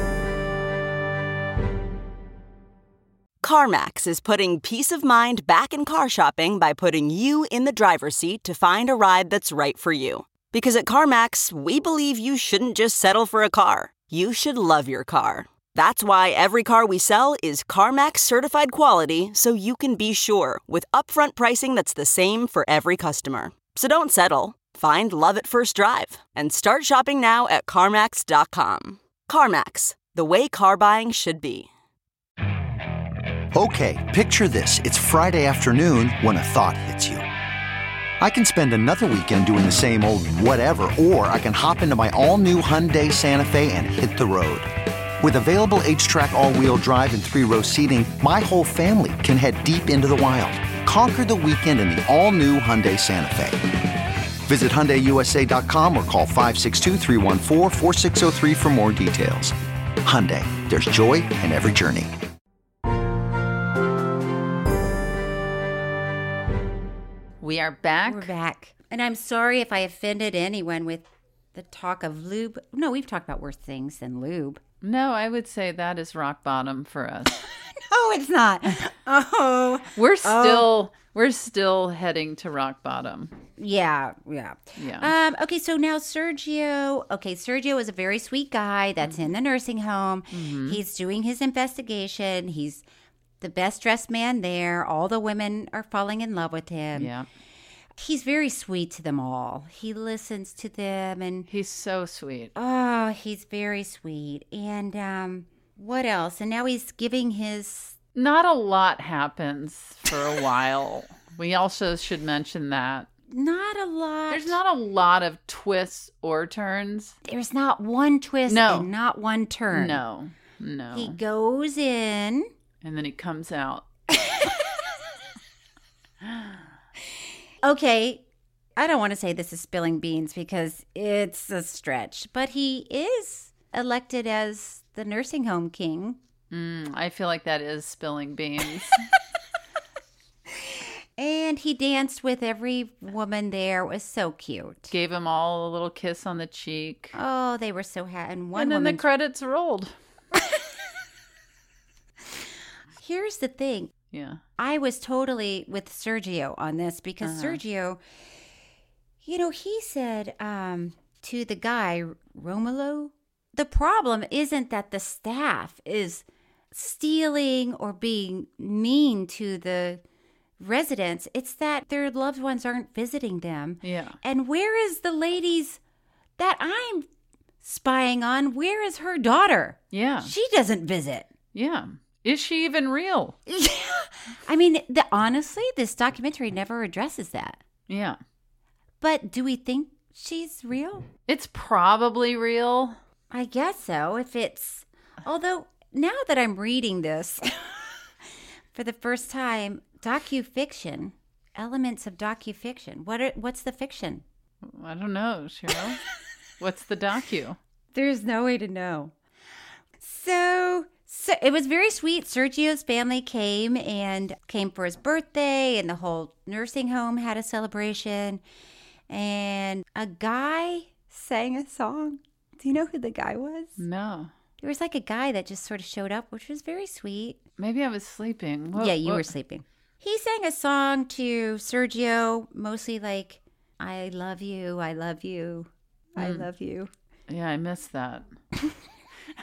CarMax is putting peace of mind back in car shopping by putting you in the driver's seat to find a ride that's right for you. Because at CarMax, we believe you shouldn't just settle for a car, you should love your car. That's why every car we sell is CarMax certified quality so you can be sure with upfront pricing that's the same for every customer. So don't settle. Find love at first drive and start shopping now at CarMax.com. CarMax, the way car buying should be. Okay, picture this. It's Friday afternoon when a thought hits you. I can spend another weekend doing the same old whatever, or I can hop into my all new Hyundai Santa Fe and hit the road. With available H-Track all-wheel drive and three-row seating, my whole family can head deep into the wild. Conquer the weekend in the all-new Hyundai Santa Fe. Visit HyundaiUSA.com or call 562-314-4603 for more details. Hyundai, there's joy in every journey. We are back. We're back. And I'm sorry if I offended anyone with the talk of lube. No, we've talked about worse things than lube. No, I would say that is rock bottom for us. no, it's not. Oh, we're still we're still heading to rock bottom. Yeah, yeah. Yeah. Um, okay, so now Sergio. Okay, Sergio is a very sweet guy that's in the nursing home. Mm-hmm. He's doing his investigation. He's the best dressed man there. All the women are falling in love with him. Yeah. He's very sweet to them all. He listens to them and He's so sweet. Oh, he's very sweet. And um, what else? And now he's giving his. Not a lot happens for a while. we also should mention that. Not a lot. There's not a lot of twists or turns. There's not one twist No. and not one turn. No. No. He goes in. and then he comes out. Okay, I don't want to say this is spilling beans because it's a stretch, but he is elected as the nursing home king. Mm, I feel like that is spilling beans. And he danced with every woman there. It was so cute. Gave him all a little kiss on the cheek. Oh, they were so happy. And one and then woman the credits rolled. Here's the thing. Yeah. I was totally with Sergio on this because Sergio, you know, he said um, to the guy, Romolo, the problem isn't that the staff is stealing or being mean to the residents, it's that their loved ones aren't visiting them. Yeah. And where is the ladies that I'm spying on? Where is her daughter? Yeah. She doesn't visit. Yeah. Is she even real? I mean, the, honestly, this documentary never addresses that. Yeah. But do we think she's real? It's probably real. I guess so. If it's, although now that I'm reading this for the first time, docufiction, elements of docufiction. What are what's the fiction? I don't know, Cheryl. What's the docu? There's no way to know. So, so it was very sweet. Sergio's family came and came for his birthday, and the whole nursing home had a celebration. And a guy sang a song. Do you know who the guy was? No. There was like a guy that just sort of showed up, which was very sweet. Maybe I was sleeping. What- yeah, you were what- sleeping. He sang a song to Sergio, mostly like, I love you, I love you, I love you. Yeah, I missed that.